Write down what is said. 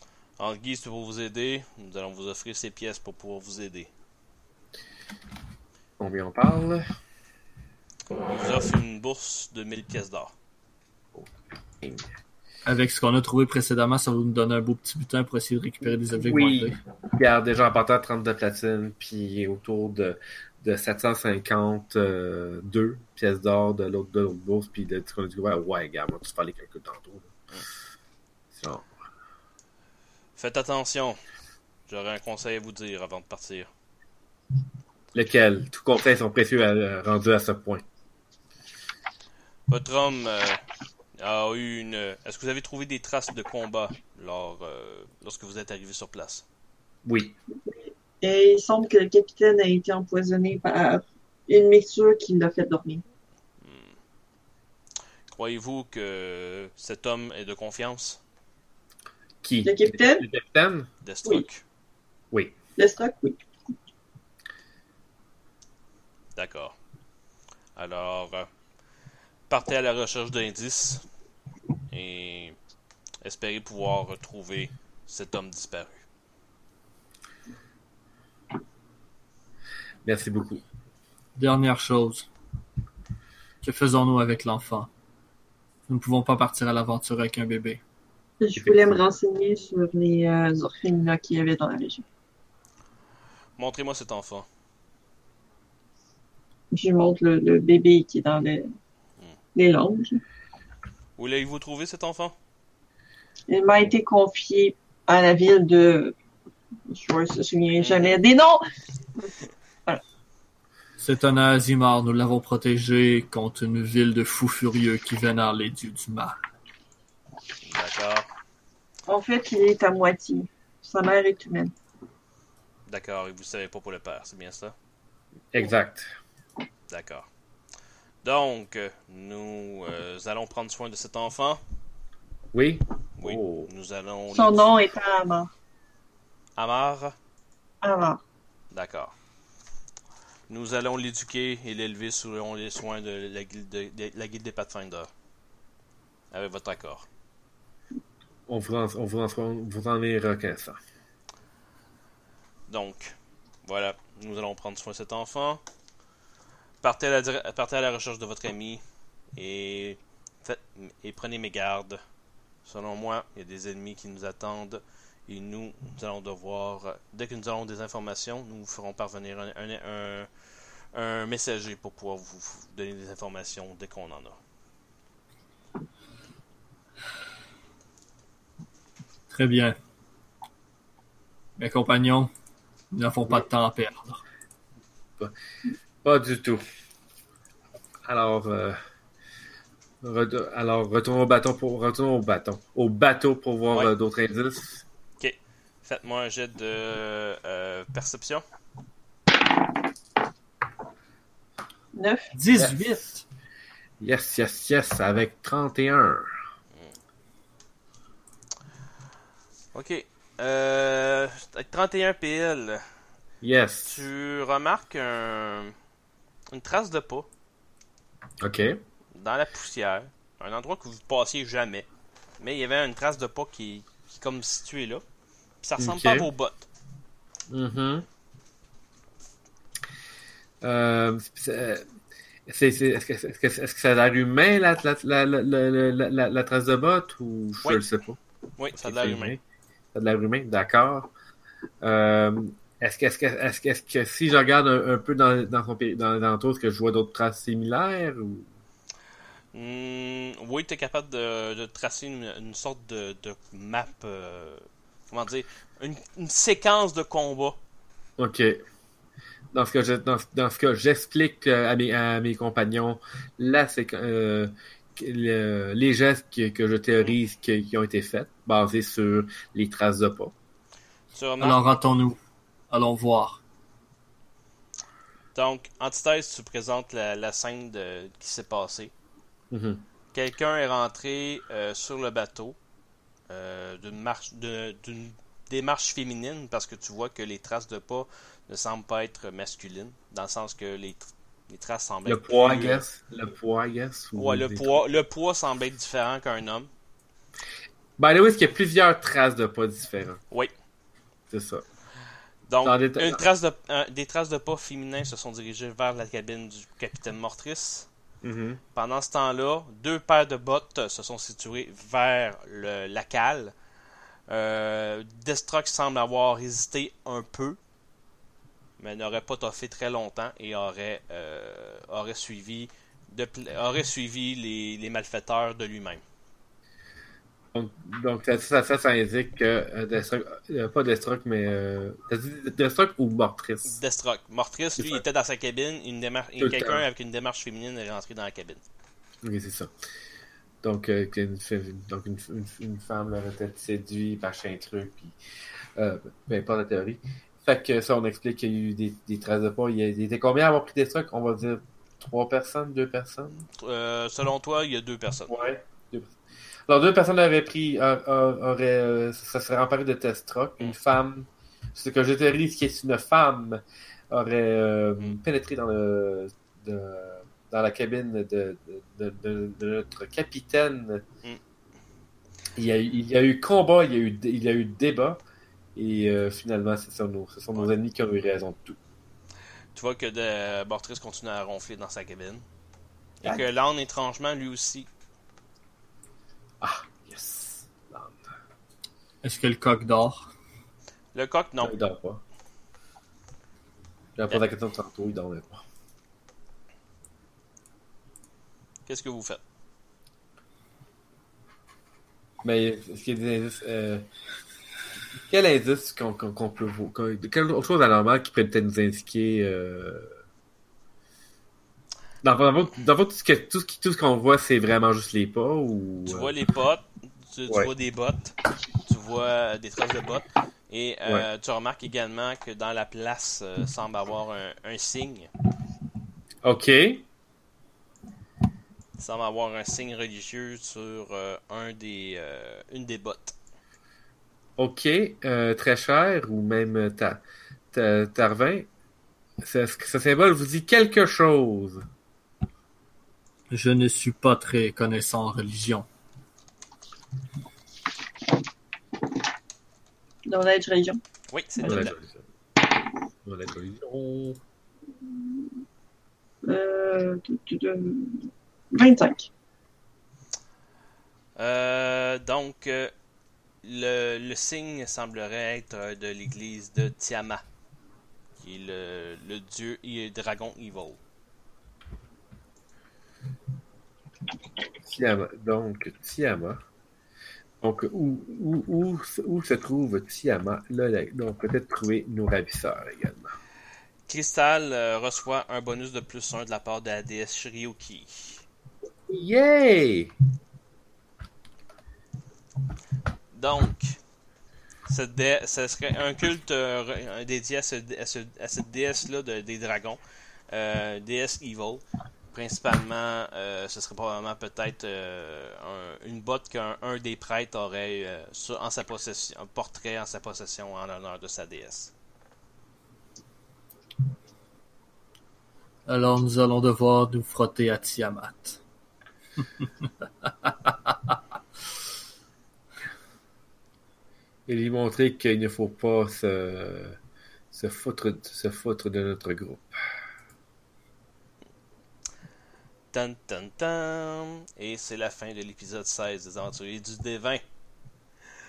En guise pour vous aider, nous allons vous offrir ces pièces pour pouvoir vous aider. Combien on parle? On vous offre une bourse de 1000 pièces d'or. Avec ce qu'on a trouvé précédemment, ça va nous donner un beau petit butin pour essayer de récupérer des objets Oui. manqués. Pierre déjà en partant 30 de platine, puis autour de, de 752 euh, pièces d'or de l'autre de l'autre bourse, puis de qu'on a dit ouais, ouais gars, on va se faire les calculs tantôt. là. C'est genre, Faites attention, j'aurais un conseil à vous dire avant de partir. lequel? Tout conseil sont précieux à- rendus à ce point. Votre homme euh, a eu une. Est-ce que vous avez trouvé des traces de combat lors, euh, lorsque vous êtes arrivé sur place Oui. Et il semble que le capitaine a été empoisonné par une mixture qui l'a fait dormir. Croyez-vous que euh, cet homme est de confiance Qui? Le capitaine? Le capitaine? Destruc. Oui. Le stock, oui. D'accord. Alors, euh, partez à la recherche d'indices et espérez pouvoir retrouver cet homme disparu. Merci beaucoup. Dernière chose. Que faisons-nous avec l'enfant? Nous ne pouvons pas partir à l'aventure avec un bébé. Je voulais me renseigner sur les euh, orphelinats qu'il y avait dans la région. Montrez-moi cet enfant. Je montre le, le bébé qui est dans le- les langues. Où l'avez-vous trouvé cet enfant Il m'a été confié à la ville de. Je ne me souviens jamais des noms! C'est un Azimar, nous l'avons protégé contre une ville de fous furieux qui vénèrent les dieux du mal. D'accord. En fait, il est à moitié. Sa mère est humaine. D'accord, et vous savez pas pour le père, c'est bien ça Exact. D'accord. Donc, euh, nous euh, allons prendre soin de cet enfant. Oui? Oui. Oh. Nous allons. Son nom est Amar. Amar. Amar. D'accord. Nous allons l'éduquer et l'élever selon les soins de la guilde, de- de- la guilde des Pathfinder. Avec votre accord. On vous en, on vous en, on vous en est reconnaissant. Donc, voilà. Nous allons prendre soin de cet enfant. Partez à la, dire- partez à la recherche de votre ami et, faites- et prenez mes gardes. Selon moi, il y a des ennemis qui nous attendent et nous, nous allons devoir, euh, dès que nous aurons des informations, nous vous ferons parvenir un, un- un- un messager pour pouvoir vous vous donner des informations dès qu'on en a. Très bien. Mes compagnons ne font pas de temps à perdre. Pas du tout. Alors, euh, rede- alors retournons au bâton pour retournons au bâton, au bateau pour voir Ouais. euh, d'autres indices. Faites-moi un jet de euh, perception. Neuf. 18! Yes, yes, yes, avec 31. Ok. Euh, avec 31 PL, Yes. tu remarques un- une trace de pas OK. dans la poussière, un endroit que vous ne passiez jamais. Mais il y avait une trace de pas qui, qui est comme située là. Puis ça ressemble Ok. pas à vos bottes. Mhm. Euh, c'est- c'est- c'est- Est-ce que, est-ce que, est-ce que ça a l'air humain, la, la, la, la, la, la- la- la trace de botte, ou je Oui. le sais pas? Oui, ça a de l'air humain. Ça a de l'air humain, d'accord. Euh, Est-ce que, est-ce que, est-ce que, est-ce que si je regarde un, un peu dans, dans, son, pays- dans, dans l'entour, est-ce que je vois d'autres traces similaires? Ou... Hmm, oui, tu es capable de, de tracer une, une sorte de, de map. euh, comment dire une, une séquence de combat. Ok. Dans ce que je- dans, ce- dans ce cas, j'explique euh, à mes, à mes compagnons là, c'est que, euh, que le- les gestes que, que je théorise qui, qui ont été faits, basés sur les traces de pas. Tu remarques- Alors hâtons-nous. Allons voir. Donc, antithèse, tu présentes la, la scène de, qui s'est passée. Mm-hmm. Mhm. Quelqu'un est rentré euh, sur le bateau euh, d'une marche- de- d'une démarche féminine parce que tu vois que les traces de pas ne semblent pas être masculines, dans le sens que les, tr- les traces semblent Le être poids, plus, yes. Le poids, yes. euh, ou Ben, ouais, le des- poids, le poids semble être différent qu'un homme. By the way, est-ce qu'il y a plusieurs traces de pas différentes? Oui. C'est ça. Donc, Dans des ta- une trace de, un- des traces de pas féminins se sont dirigées vers la cabine du capitaine Mortrice. Mm-hmm. Mhm. Pendant ce temps-là, deux paires de bottes se sont situées vers le, la cale. Euh, Destruct semble avoir hésité un peu, mais n'aurait pas toffé très longtemps et aurait, euh, aurait suivi, de, pl- aurait suivi les, les malfaiteurs de lui-même. Donc, donc, ça, ça, ça, ça indique que euh, Destruct, euh, pas Destruct, mais euh, t'as dit Destruct ou Mortrice. Destruct, Mortrice, lui, C'est ça. était dans sa cabine. Une démarche, Tout le quelqu'un temps. avec une démarche féminine est rentré dans la cabine. Ok, c'est ça. Donc, euh, qu'il y a une, fe- donc une, une, une femme aurait été séduite, machin truc, puis euh, peu importe la théorie. Fait que ça, on explique qu'il y a eu des, des traces de pas. Il, y a- il était combien à avoir pris Destruct On va dire trois personnes, deux personnes Euh, selon toi, il y a deux personnes. Ouais. Deux personnes. Alors, deux personnes auraient pris, euh, euh, auraient, euh, ça serait emparé de Testroc. Une femme, ce que je théorise qui est une femme, aurait euh, Mm. pénétré dans le, de- dans la cabine de, de, de- de notre capitaine. Mm. Il, y a, eu- il y a eu combat, il y a eu, dé- il y a eu débat. Et euh, finalement, ce sont, nos, ce sont nos ennemis qui ont eu raison de tout. Tu vois que de... Mortrice continue à ronfler dans sa cabine. Et Ah. que Lan, étrangement, lui aussi, Ah, yes. Non, Est-ce que le coq dort? Le coq, non. il dort pas. Je vais poser la question tantôt, il dormait pas. Qu'est-ce que vous faites? Mais est-ce qu'il y a des indices euh, Quel indice qu'on qu'on- qu'on peut voir qu'on- Quelle autre chose anormale qui pourrait peut-être nous indiquer euh... Dans, dans, votre- dans votre- tout ce que- tout ce qui- tout ce qu'on voit, c'est vraiment juste les pas ou Tu euh, vois les bottes, tu, tu Ouais. vois des bottes, tu vois des traces de bottes. Et euh, tu remarques également que dans la place euh, semble avoir un, un signe. Ok. Semble avoir un signe religieux sur euh, un des, euh, une des bottes. Ok, euh, très cher ou même euh, ta, ta, Tarvin, ce, ce symbole vous dit quelque chose. Je ne suis pas très connaissant en religion. Dans l'Edge Région. Oui, c'est On a dedans. On a collision. Euh, tu- tu- tu- 25. Euh, donc, euh, le, le signe semblerait être euh, de l'église de Tiamat, qui est le, le dieu et dragon evil. Tiamat. Donc, Tiamat. Donc, où, où, où, où se trouve Tiamat? Là, là, là, on peut peut-être trouver nos ravisseurs également. Crystal euh, reçoit un bonus de plus 1 de la part de la déesse Shiryuki. Yay! Donc, cette dé- ce serait un culte euh, re- un dédié à, ce- à ce- à cette déesse-là de- des dragons, euh, déesse Evil. Principalement, euh, ce serait probablement peut-être euh, un- une botte qu'un un des prêtres aurait euh, sur- en sa possession, un portrait en sa possession en l'honneur de sa déesse. Alors nous allons devoir nous frotter à Tiamat. Et lui montrer qu'il ne faut pas se, se, foutre, se foutre de notre groupe. Tan tan tan. Et c'est la fin de l'épisode 16 des Aventuriers du D20.